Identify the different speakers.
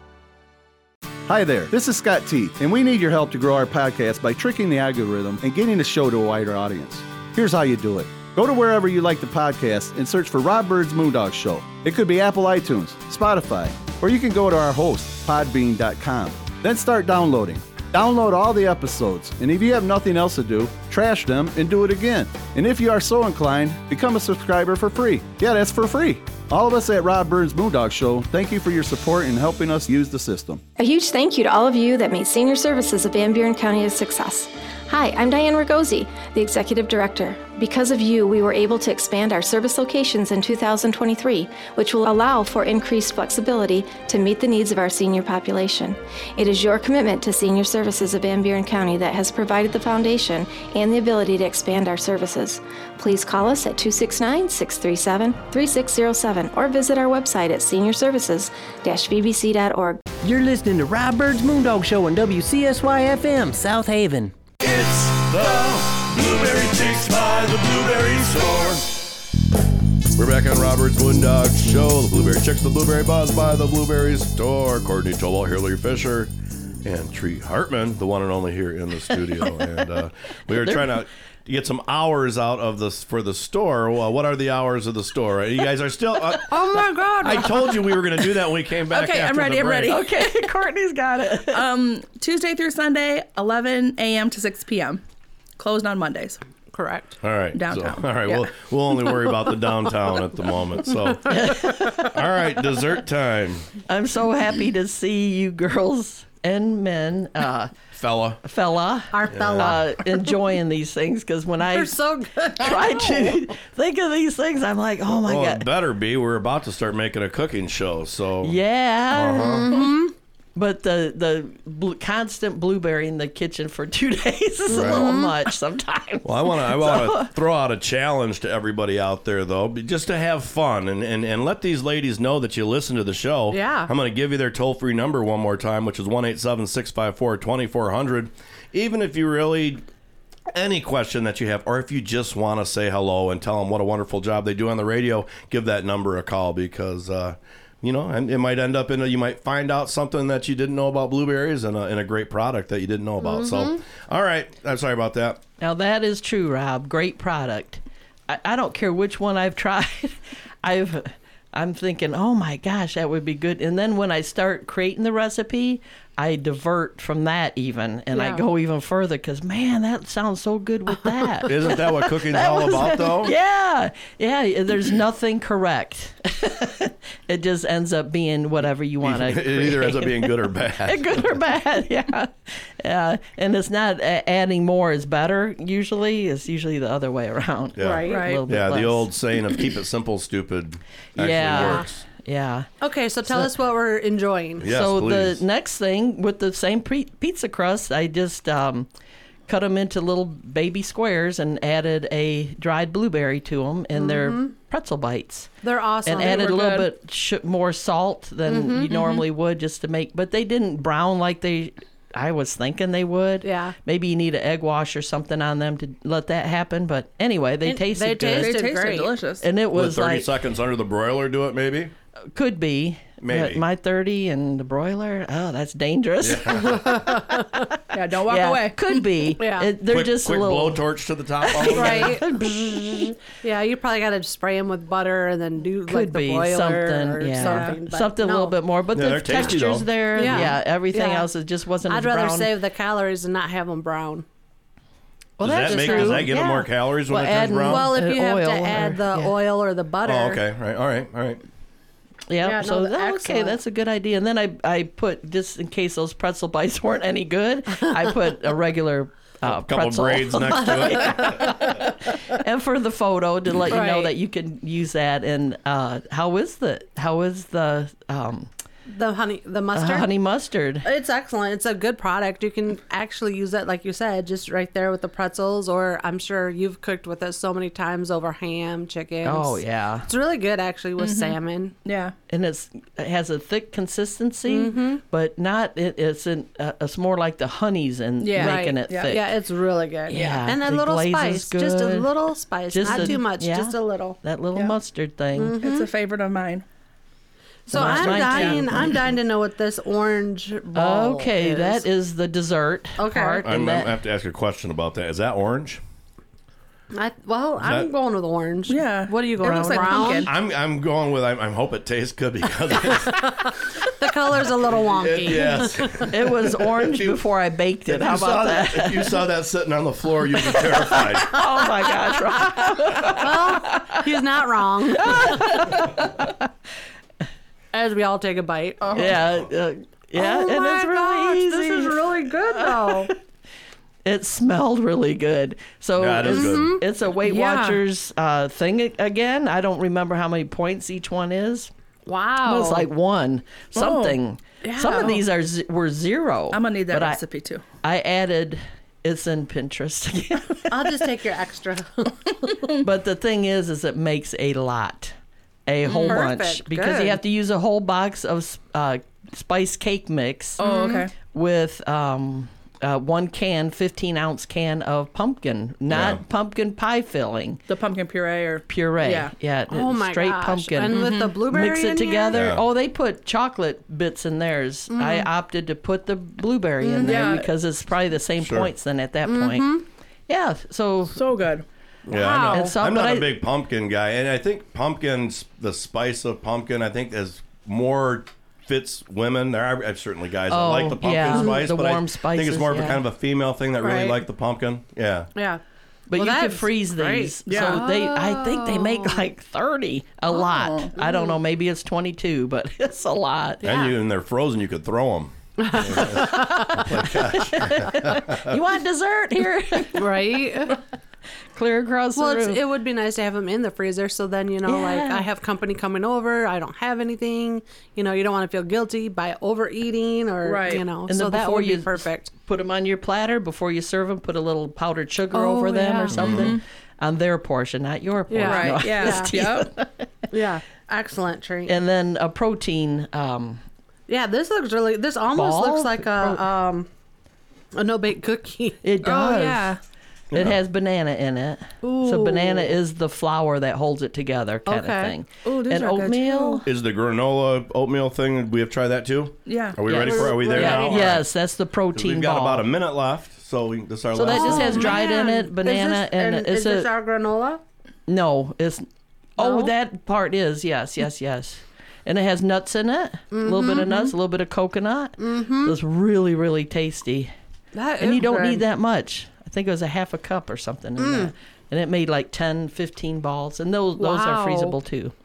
Speaker 1: Hi there, this is Scott T, and we need your help to grow our podcast by tricking the algorithm and getting the show to a wider audience. Here's how you do it go to wherever you like the podcast and search for Rob Bird's Moondog Show. It could be Apple iTunes, Spotify, or you can go to our host, podbean.com. Then start downloading. Download all the episodes, and if you have nothing else to do, trash them and do it again. And if you are so inclined, become a subscriber for free. Yeah, that's for free. All of us at Rob Bird's Moondog Show, thank you for your support and helping us use the system.
Speaker 2: A huge thank you to all of you that made Senior Services of Van Buren County a success. Hi, I'm Diane Ragosi, the Executive Director. Because of you, we were able to expand our service locations in 2023, which will allow for increased flexibility to meet the needs of our senior population. It is your commitment to Senior Services of Van Buren County that has provided the foundation and the ability to expand our services. Please call us at 269 637 3607 or visit our website at seniorservices vbc.org.
Speaker 3: You're listening to Rob Bird's Moondog Show on WCSY FM, South Haven.
Speaker 4: It's the Blueberry Chicks by the Blueberry Store.
Speaker 5: We're back on Robert's Boondog Show. The Blueberry Chicks, the Blueberry Buzz by the Blueberry Store. Courtney Tobal, Hillary Fisher, and Tree Hartman, the one and only here in the studio. and uh, we were
Speaker 6: They're-
Speaker 5: trying to get some hours out of this for the store. Well, what are the hours of the store? You guys are still. Uh,
Speaker 7: Oh my God!
Speaker 5: I told you we were going to do that when we came back.
Speaker 8: Okay, I'm
Speaker 5: after the
Speaker 8: ready, I'm
Speaker 5: break.
Speaker 8: ready.
Speaker 6: Okay, Courtney's got it.
Speaker 8: Um, Tuesday through Sunday, 11 a.m. to 6 p.m. Closed on Mondays.
Speaker 7: Correct.
Speaker 5: All right. so-
Speaker 8: Downtown.
Speaker 5: all right.
Speaker 8: Yeah.
Speaker 5: We'll, we'll only worry about the downtown at the moment. So, all right. Dessert time,
Speaker 6: I'm so happy to see you girls and men, uh,
Speaker 5: fella.
Speaker 6: fella,
Speaker 7: Our fella.
Speaker 6: uh, enjoying these things because when I
Speaker 7: They're so good.
Speaker 6: try to think of these things, I'm like, oh my
Speaker 5: Well, it
Speaker 6: god,
Speaker 5: better be. We're about to start making a cooking show. So,
Speaker 6: yeah. Mhm. But the the bl- constant blueberry in the kitchen for two days is
Speaker 5: Right.
Speaker 6: a little much sometimes.
Speaker 5: Well, I want to I want to throw out a challenge to everybody out there though, be- just to have fun and, and and let these ladies know that you listen to the show.
Speaker 7: Yeah.
Speaker 5: I'm going to give you their toll free number one more time, which is one eight seven six five four twenty four hundred. Even if you really any question that you have, or if you just want to say hello and tell them what a wonderful job they do on the radio, give that number a call because. Uh, you know, and it might end up in a, you might find out something that you didn't know about blueberries and a, and a great product that you didn't know about. So, all right, I'm sorry about that.
Speaker 6: Now that is true, Rob. Great product. I, I don't care which one I've tried. I've I'm thinking, oh my gosh, that would be good. And then when I start creating the recipe, I divert from that even, and
Speaker 7: Yeah.
Speaker 6: I go even further because man, that sounds so good with that.
Speaker 5: Isn't that what cooking's all about, though?
Speaker 6: yeah, yeah. There's nothing correct. it just ends up being whatever you want to.
Speaker 5: It either ends up being good or bad.
Speaker 6: good or bad yeah yeah and it's not uh, adding more is better usually it's usually the other way around
Speaker 5: Yeah. Right.
Speaker 6: A
Speaker 8: Right.
Speaker 6: little bit
Speaker 5: Yeah, the
Speaker 6: less.
Speaker 5: old saying of keep it simple, stupid actually
Speaker 6: yeah
Speaker 5: works.
Speaker 6: yeah
Speaker 7: Okay, so tell us what we're enjoying.
Speaker 5: Yes,
Speaker 6: so
Speaker 5: please.
Speaker 6: the next thing with the same pre- pizza crust i just um, cut them into little baby squares and added a dried blueberry to them and they're pretzel bites
Speaker 7: They're awesome.
Speaker 6: and added a
Speaker 8: were
Speaker 6: little
Speaker 8: good.
Speaker 6: bit sh- more salt than
Speaker 7: Mm-hmm,
Speaker 6: you normally would just to make but they didn't brown like they i was thinking they would
Speaker 7: Yeah.
Speaker 6: maybe you need an egg wash or something on them to let that happen but anyway they
Speaker 7: And
Speaker 6: tasted
Speaker 7: they
Speaker 6: good
Speaker 8: They
Speaker 7: Tasted
Speaker 8: tasted
Speaker 7: great.
Speaker 8: delicious.
Speaker 6: and it
Speaker 5: With
Speaker 6: was
Speaker 5: 30
Speaker 6: like
Speaker 5: seconds under the broiler, do it maybe?
Speaker 6: could be
Speaker 5: Maybe.
Speaker 6: but my 30 and the broiler oh that's dangerous
Speaker 8: yeah, don't walk
Speaker 6: Yeah,
Speaker 8: away.
Speaker 6: could be
Speaker 7: Yeah.
Speaker 6: It- they're
Speaker 5: quick
Speaker 6: just
Speaker 5: quick
Speaker 6: a little
Speaker 5: blowtorch to the top. Of them.
Speaker 7: Right. yeah, you probably got to spray them with butter and then do like
Speaker 6: could
Speaker 7: the
Speaker 6: be
Speaker 7: boiler or
Speaker 6: something, yeah,
Speaker 7: something. but
Speaker 6: something a
Speaker 7: no.
Speaker 6: little bit more, but
Speaker 5: Yeah, they're
Speaker 6: the
Speaker 5: tasty,
Speaker 6: texture's
Speaker 5: though.
Speaker 6: there.
Speaker 7: Yeah.
Speaker 6: Yeah, everything
Speaker 7: Yeah.
Speaker 6: else it just wasn't.
Speaker 7: I'd
Speaker 6: as
Speaker 7: rather
Speaker 6: brown.
Speaker 7: save the calories and not have them brown.
Speaker 6: Well,
Speaker 5: does
Speaker 6: that's
Speaker 5: that make,
Speaker 6: true.
Speaker 5: does that give them
Speaker 6: Yeah.
Speaker 5: more calories when
Speaker 6: Well,
Speaker 5: it turns
Speaker 6: add-
Speaker 5: brown?
Speaker 7: Well, if
Speaker 6: Uh,
Speaker 7: you have to
Speaker 6: oil or-
Speaker 7: add the
Speaker 6: yeah.
Speaker 7: oil or the butter.
Speaker 5: oh, okay. Right. All right. All right.
Speaker 6: Yeah,
Speaker 7: Yeah, no,
Speaker 6: so
Speaker 7: the-
Speaker 6: that- okay,
Speaker 7: excellent.
Speaker 6: that's a good idea. And then I I put just in case those pretzel bites weren't any good, I put a regular uh,
Speaker 5: Couple
Speaker 6: pretzel.
Speaker 5: braids next to it.
Speaker 6: and for the photo to let you know
Speaker 7: Right.
Speaker 6: that you can use that. And uh, how is the how is the um,
Speaker 7: The honey, the
Speaker 6: uh,
Speaker 7: mustard.
Speaker 6: honey mustard?
Speaker 7: It's excellent. It's a good product. You can actually use it, like you said, just right there with the pretzels, or I'm sure you've cooked with it so many times over ham, chicken.
Speaker 6: Oh yeah,
Speaker 7: It's really good, actually, with salmon.
Speaker 8: Yeah.
Speaker 6: and it's it has a thick consistency,
Speaker 7: Mm-hmm.
Speaker 6: but not it, it's in, uh, it's more like the honeys and
Speaker 8: Yeah.
Speaker 6: making
Speaker 7: Right.
Speaker 6: it
Speaker 8: Yeah.
Speaker 6: thick.
Speaker 7: Yeah, it's really good.
Speaker 6: Yeah,
Speaker 7: And a
Speaker 6: the
Speaker 7: little
Speaker 6: glaze
Speaker 7: spice.
Speaker 6: is
Speaker 7: Just a
Speaker 6: good.
Speaker 7: little spice.
Speaker 6: Just
Speaker 7: Not
Speaker 6: a-
Speaker 7: too much,
Speaker 6: yeah.
Speaker 7: just a little.
Speaker 6: That little
Speaker 8: Yeah.
Speaker 6: mustard thing.
Speaker 7: Mm-hmm.
Speaker 8: It's a favorite of mine.
Speaker 7: So
Speaker 6: Mine
Speaker 7: I'm
Speaker 6: too.
Speaker 7: dying I'm dying to know what this orange ball
Speaker 6: Okay,
Speaker 7: Oh, is.
Speaker 6: that is the dessert
Speaker 7: Okay.
Speaker 6: part.
Speaker 5: I'm,
Speaker 6: and
Speaker 5: I'm- I
Speaker 6: that-
Speaker 5: have to ask a question about that. Is that orange?
Speaker 7: I, well, I'm
Speaker 5: that-
Speaker 7: going with orange.
Speaker 8: Yeah.
Speaker 7: What are you
Speaker 8: It
Speaker 7: going
Speaker 8: looks
Speaker 7: with?
Speaker 8: like
Speaker 7: Brown?
Speaker 8: pumpkin.
Speaker 5: I'm I'm going with I, I hope it tastes good because it's,
Speaker 7: The color's a little wonky.
Speaker 5: yes.
Speaker 6: it was orange
Speaker 5: you-
Speaker 6: before I baked it.
Speaker 5: If
Speaker 6: How
Speaker 5: you saw
Speaker 6: about that?
Speaker 5: If you saw that sitting on the floor, you'd be terrified.
Speaker 6: Oh my gosh, Rob.
Speaker 7: Well, he's not wrong. As we all take a bite.
Speaker 6: Yeah, uh, yeah,
Speaker 7: Oh
Speaker 6: and
Speaker 7: my
Speaker 6: it's really
Speaker 7: gosh,
Speaker 6: easy.
Speaker 7: This is really good, though.
Speaker 6: it smelled really good. So
Speaker 5: Yeah, it is
Speaker 6: it's,
Speaker 5: good.
Speaker 6: it's a Weight
Speaker 7: Yeah.
Speaker 6: Watchers uh, thing a- again. I don't remember how many points each one is. It
Speaker 7: wow.
Speaker 6: was like one something. Some of these are z- were zero.
Speaker 8: I'm going to need that
Speaker 6: but I-
Speaker 8: recipe too.
Speaker 6: I added. It's in Pinterest again.
Speaker 7: I'll just take your extra.
Speaker 6: But the thing is, is it makes a lot, a whole bunch,
Speaker 7: Perfect.
Speaker 6: because
Speaker 7: Good.
Speaker 6: you have to use a whole box of uh, spice cake mix
Speaker 8: Oh, okay.
Speaker 6: with um, uh, one can, 15 ounce can of pumpkin, not
Speaker 8: Wow.
Speaker 6: pumpkin pie filling.
Speaker 8: The pumpkin puree or
Speaker 6: Puree,
Speaker 8: Yeah.
Speaker 6: yeah,
Speaker 8: Oh my
Speaker 6: straight
Speaker 8: gosh.
Speaker 6: pumpkin, Mm-hmm.
Speaker 8: And with the blueberry
Speaker 6: mix
Speaker 8: in
Speaker 6: it
Speaker 8: there?
Speaker 6: together.
Speaker 8: Yeah.
Speaker 6: Oh, they put chocolate bits in theirs. I
Speaker 8: Mhm.
Speaker 6: opted to put the blueberry in
Speaker 8: Mhm.
Speaker 6: there
Speaker 8: Yeah.
Speaker 6: because it's probably the same
Speaker 5: Sure.
Speaker 6: points then at that
Speaker 8: Mhm.
Speaker 6: point. Yeah, so
Speaker 8: so good.
Speaker 5: Yeah,
Speaker 6: Wow.
Speaker 5: I know.
Speaker 6: And some-
Speaker 5: I'm not
Speaker 6: but
Speaker 5: a
Speaker 6: I-
Speaker 5: big pumpkin guy, and I think pumpkins, the spice of pumpkin, I think is more fits women. There are I've certainly guys that
Speaker 6: Oh,
Speaker 5: like the pumpkin
Speaker 6: yeah.
Speaker 5: spice,
Speaker 6: The
Speaker 5: but I
Speaker 6: warm
Speaker 5: think it's
Speaker 6: spices,
Speaker 5: more of a
Speaker 6: yeah.
Speaker 5: kind of a female thing that really
Speaker 6: Right.
Speaker 5: like the pumpkin. Yeah.
Speaker 7: Yeah.
Speaker 6: But
Speaker 7: Well,
Speaker 6: you could
Speaker 7: that's
Speaker 6: freeze
Speaker 7: great. Oh.
Speaker 6: these.
Speaker 7: Yeah.
Speaker 6: So they I think they make like 30
Speaker 7: Oh,
Speaker 6: a lot. I don't know, maybe it's 22, but it's a lot.
Speaker 5: And you and they're frozen, you could throw them.
Speaker 6: you want dessert here?
Speaker 7: right?
Speaker 6: Clear across the
Speaker 7: well, it's-
Speaker 6: room.
Speaker 7: it would be nice to have them in the freezer. So then, you know, like
Speaker 6: Yeah.
Speaker 7: I have company coming over, I don't have anything. You know, you don't want to feel guilty by overeating or, you know,
Speaker 6: And
Speaker 7: so
Speaker 6: then
Speaker 7: that
Speaker 6: before
Speaker 7: would
Speaker 6: you
Speaker 7: be perfect.
Speaker 6: Put them on your platter before you serve them. Put a little powdered sugar
Speaker 7: Oh,
Speaker 6: over them
Speaker 7: yeah. Mm-hmm.
Speaker 6: or something on their portion, not your portion.
Speaker 7: Yeah.
Speaker 6: No,
Speaker 7: Right, yeah.
Speaker 6: just
Speaker 7: Yeah.
Speaker 6: teasing.
Speaker 7: Yeah. Excellent treat.
Speaker 6: And then a protein. Um,
Speaker 7: Yeah, this looks really. This almost
Speaker 6: Ball? Oh.
Speaker 7: looks like a um, a no bake cookie.
Speaker 6: It does.
Speaker 7: Oh yeah.
Speaker 6: It has banana in it. So banana is the flour that holds it together, kind of
Speaker 7: Okay.
Speaker 6: thing.
Speaker 7: Ooh, these
Speaker 6: and
Speaker 7: are good,
Speaker 6: oatmeal.
Speaker 5: Is the granola oatmeal thing? We have tried that too.
Speaker 6: Yeah.
Speaker 5: Are we
Speaker 6: Yes.
Speaker 5: ready for? Are we
Speaker 6: We're
Speaker 5: there
Speaker 6: ready.
Speaker 5: now?
Speaker 6: Yes, that's the
Speaker 5: 'Cause
Speaker 6: protein
Speaker 5: We've got
Speaker 6: ball.
Speaker 5: about a minute left, so we, this is our
Speaker 6: So
Speaker 5: last.
Speaker 6: that just has dried in
Speaker 7: Man,
Speaker 6: it, banana,
Speaker 7: is this,
Speaker 6: and, it's
Speaker 7: is this
Speaker 6: a
Speaker 7: our granola?
Speaker 6: no. It's oh, that part is yes, yes, yes, and it has nuts in it. A little bit of nuts, a little bit of coconut.
Speaker 7: Mhm.
Speaker 6: It's really, really tasty.
Speaker 7: That
Speaker 6: and
Speaker 7: is
Speaker 6: you don't
Speaker 7: good.
Speaker 6: need that much. I think it was a half a cup or something. In that. And it made like 10, 15 balls, and those those
Speaker 7: Wow.
Speaker 6: are freezable too.